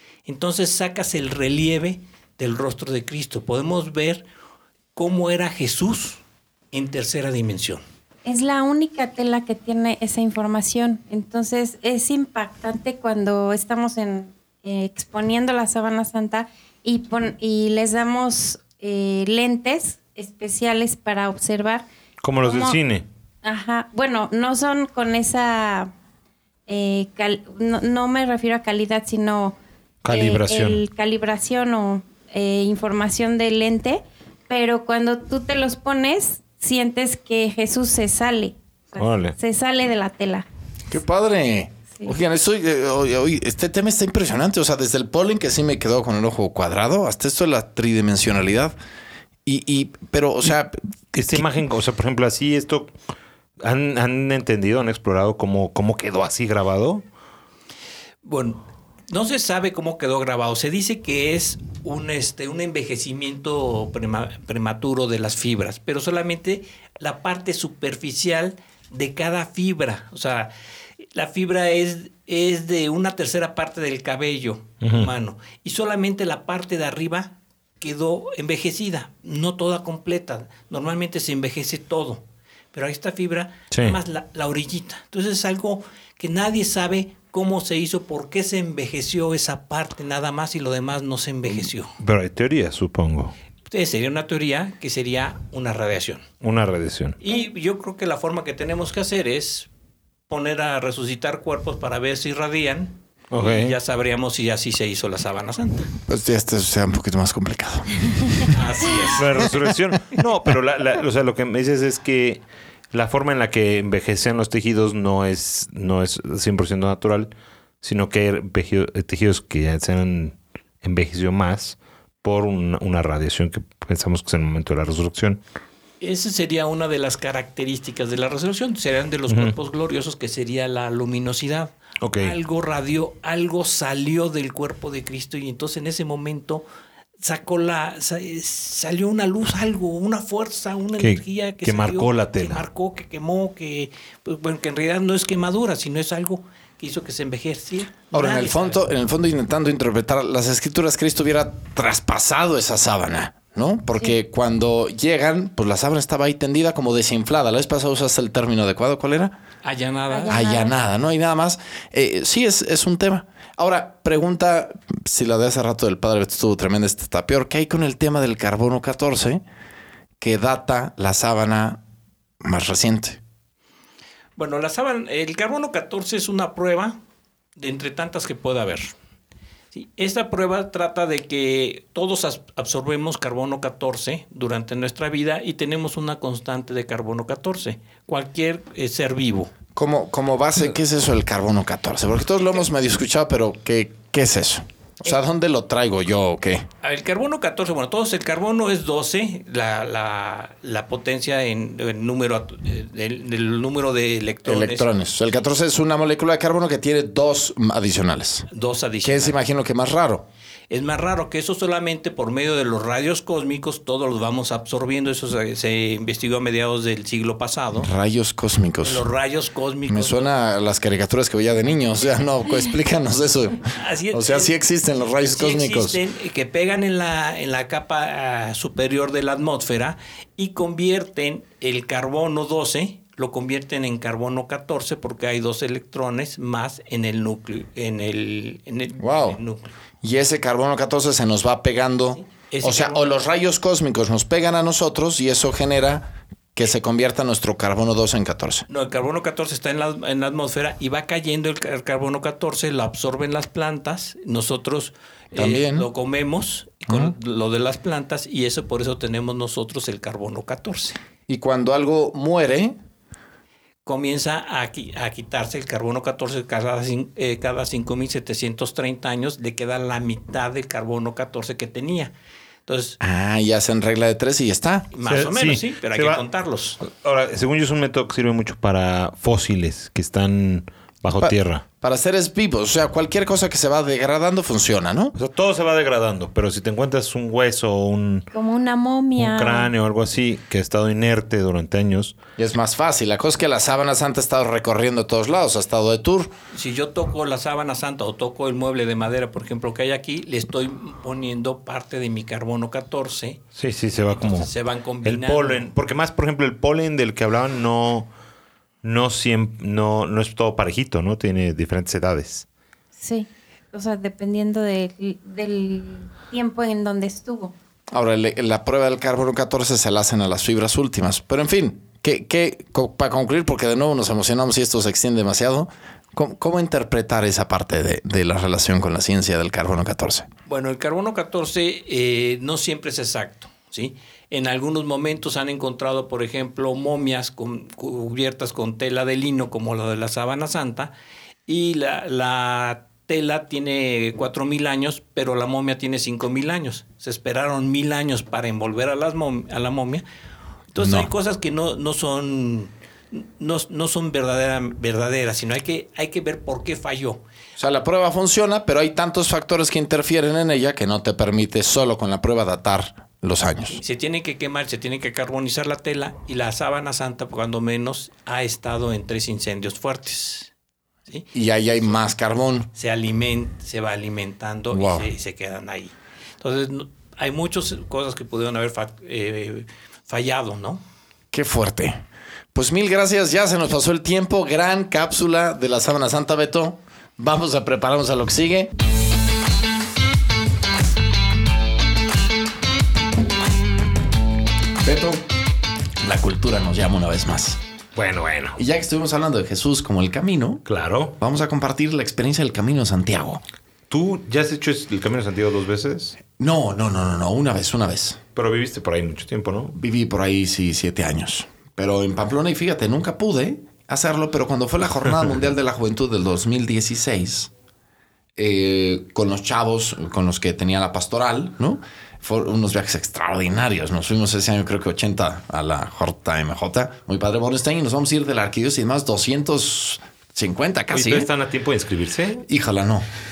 Entonces sacas el relieve del rostro de Cristo. Podemos ver cómo era Jesús en tercera dimensión. Es la única tela que tiene esa información. Entonces es impactante cuando estamos en, eh, exponiendo la sábana santa y, pon- y les damos eh, lentes especiales para observar. Como los del cine. Ajá. Bueno, no son con esa. eh, cal- no, no me refiero a calidad, sino. eh, Calibración. el calibración o eh, información del lente. Pero cuando tú te los pones, sientes que Jesús se sale. O sea, Órale. Se sale de la tela. ¡Qué padre! Sí. Oigan, estoy, eh, oye, oye, este tema está impresionante. O sea, desde el polen que sí me quedó con el ojo cuadrado hasta esto de la tridimensionalidad. Y, y pero, o sea, Esta imagen, o sea, por ejemplo, así esto, ¿han, han entendido, han explorado cómo, cómo quedó así grabado? Bueno, no se sabe cómo quedó grabado. Se dice que es un, este, un envejecimiento prema- prematuro de las fibras, pero solamente la parte superficial de cada fibra. O sea, la fibra es, es de una tercera parte del cabello humano y solamente la parte de arriba quedó envejecida, no toda completa. Normalmente se envejece todo, pero esta fibra, Sí. nada más la, la orillita. Entonces es algo que nadie sabe cómo se hizo, por qué se envejeció esa parte nada más y lo demás no se envejeció. Pero hay teoría, supongo. Entonces sería una teoría que sería una radiación. Una radiación. Y yo creo que la forma que tenemos que hacer es poner a resucitar cuerpos para ver si radian. Y ya sabríamos si así se hizo la sábana santa. pues ya este sea un poquito más complicado. Así es. La resurrección. No, pero la- la- o sea, lo que me dices es que la forma en la que envejecen los tejidos no es, no es 100% natural, sino que hay tejidos que ya se han envejecido más por una, una radiación que pensamos que es en el momento de la resurrección. Esa sería una de las características de la resurrección. Serían de los cuerpos gloriosos, que sería la luminosidad. Algo radió, algo salió del cuerpo de Cristo y entonces en ese momento sacó la sa- salió una luz, algo, una fuerza, una Que- energía que, que salió, marcó la que tela. marcó, que quemó, que pues, bueno, que en realidad no es quemadura, sino es algo que hizo que se envejeciera. Ahora, en el fondo, sabe. en el fondo intentando interpretar las escrituras, Cristo hubiera traspasado esa sábana, ¿no? Porque cuando llegan, pues la sábana estaba ahí tendida como desinflada. La vez pasada usaste el término adecuado, ¿cuál era? allanada. Allanada. allanada, ¿no? Y nada más. Eh, sí, es, es un tema. Ahora, pregunta, si la de hace rato del padre estuvo tremenda, esta está peor. ¿Qué hay con el tema del carbono 14 que data la sábana más reciente? Bueno, la sábana, el carbono 14 es una prueba de entre tantas que pueda haber. Sí, esta prueba trata de que todos absorbemos carbono 14 durante nuestra vida y tenemos una constante de carbono 14, cualquier eh, ser vivo. Como, como base, ¿qué es eso del carbono 14? Porque todos lo hemos medio escuchado, pero ¿qué, qué es eso? O sea, ¿dónde lo traigo yo o qué? El carbono 14, bueno, todos el carbono es 12, la, la, la potencia en, en número eh, del, del número de electrones. Electrones. El 14 es una molécula de carbono que tiene dos adicionales. Dos Que adicionales. es, imagino que más raro. Es más raro que eso solamente por medio de los rayos cósmicos, todos los vamos absorbiendo. Eso se, se investigó a mediados del siglo pasado. Rayos cósmicos. Los rayos cósmicos. Me suena a las caricaturas que veía de niño. O sea, no, pues, explícanos eso. Así es. O sea, sí existen los rayos Sí cósmicos. existen, eh, que pegan en la, en la capa ah, superior de la atmósfera y convierten el carbono 12, lo convierten en carbono 14 porque hay dos electrones más en el núcleo. En el, en el- Wow. en el núcleo. Y ese carbono 14 se nos va pegando. Ese O sea, carbono- o los rayos cósmicos nos pegan a nosotros y eso genera que se convierta nuestro carbono 12 en 14. No, el carbono 14 está en la, en la atmósfera y va cayendo el, car- carbono 14, lo absorben las plantas, nosotros eh, También. lo comemos con lo de las plantas y eso por eso tenemos nosotros el carbono 14. Y cuando algo muere, comienza a, qui- a quitarse el carbono 14 cada, eh, cada 5.730 años, le queda la mitad del carbono 14 que tenía. Entonces, ah, ya hacen regla de tres y ya está. más Se- o menos, sí, sí, pero hay que va- contarlos. Ahora, según yo, es un método que sirve mucho para fósiles que están bajo Pa- tierra. Para seres vivos, o sea, cualquier cosa que se va degradando funciona, ¿no? O sea, todo se va degradando, pero si te encuentras un hueso o un, Como una momia. un cráneo o algo así que ha estado inerte durante años, Y es más fácil. La cosa es que la sábana santa ha estado recorriendo todos lados, ha estado de tour. Si yo toco la sábana santa o toco el mueble de madera, por ejemplo, que hay aquí, le estoy poniendo parte de mi carbono 14. sí, sí, se va como... Se van El combinando. polen, porque más, por ejemplo, el polen del que hablaban no, no, siempre, no, no es todo parejito, ¿no? Tiene diferentes edades. Sí. O sea, dependiendo del, del tiempo en donde estuvo. Ahora, le- la prueba del carbono 14 se la hacen a las fibras últimas. Pero en fin, ¿qué, qué, co- para concluir, porque de nuevo nos emocionamos y esto se extiende demasiado, ¿cómo, cómo interpretar esa parte de, de la relación con la ciencia del carbono 14? Bueno, el carbono 14 eh, no siempre es exacto, ¿sí? En algunos momentos han encontrado, por ejemplo, momias con- cubiertas con tela de lino, como la de la sábana santa, y la, la tela tiene 4.000 años, pero la momia tiene 5.000 años. Se esperaron mil años para envolver a, las mom- a la momia. Entonces No. hay cosas que no, no son... No, no son verdadera- verdaderas, sino hay que, hay que ver por qué falló. O sea, la prueba funciona, pero hay tantos factores que interfieren en ella que no te permite solo con la prueba datar los años. Se tiene que quemar, se tiene que carbonizar la tela y la sábana santa, cuando menos, ha estado en tres incendios fuertes. ¿sí? Y ahí hay más carbón. Se, alimenta, se va alimentando Wow. y se, se quedan ahí. Entonces, no- hay muchas cosas que pudieron haber fa- eh, fallado, ¿no? Qué fuerte. Pues mil gracias, ya se nos pasó el tiempo. Gran cápsula de la sábana santa, Beto. Vamos a prepararnos a lo que sigue. Beto, la cultura nos llama una vez más. Bueno, bueno. Y ya que estuvimos hablando de Jesús como el camino, Claro. vamos a compartir la experiencia del camino de Santiago. ¿Tú ya has hecho el Camino de Santiago dos veces? No, no, no, no, no, una vez, una vez. Pero viviste por ahí mucho tiempo, ¿no? Viví por ahí, sí, siete años. Pero en Pamplona, y fíjate, nunca pude hacerlo, pero cuando fue la Jornada Mundial de la Juventud del 2016, eh, con los chavos con los que tenía la pastoral, ¿no? Fueron unos viajes extraordinarios. Nos fuimos ese año, creo que 80 a la JMJ, muy padre Bornstein, y nos vamos a ir de la arquidiócesis más 250 ¿Y casi. todavía ¿eh? están a tiempo de inscribirse? Híjala, no.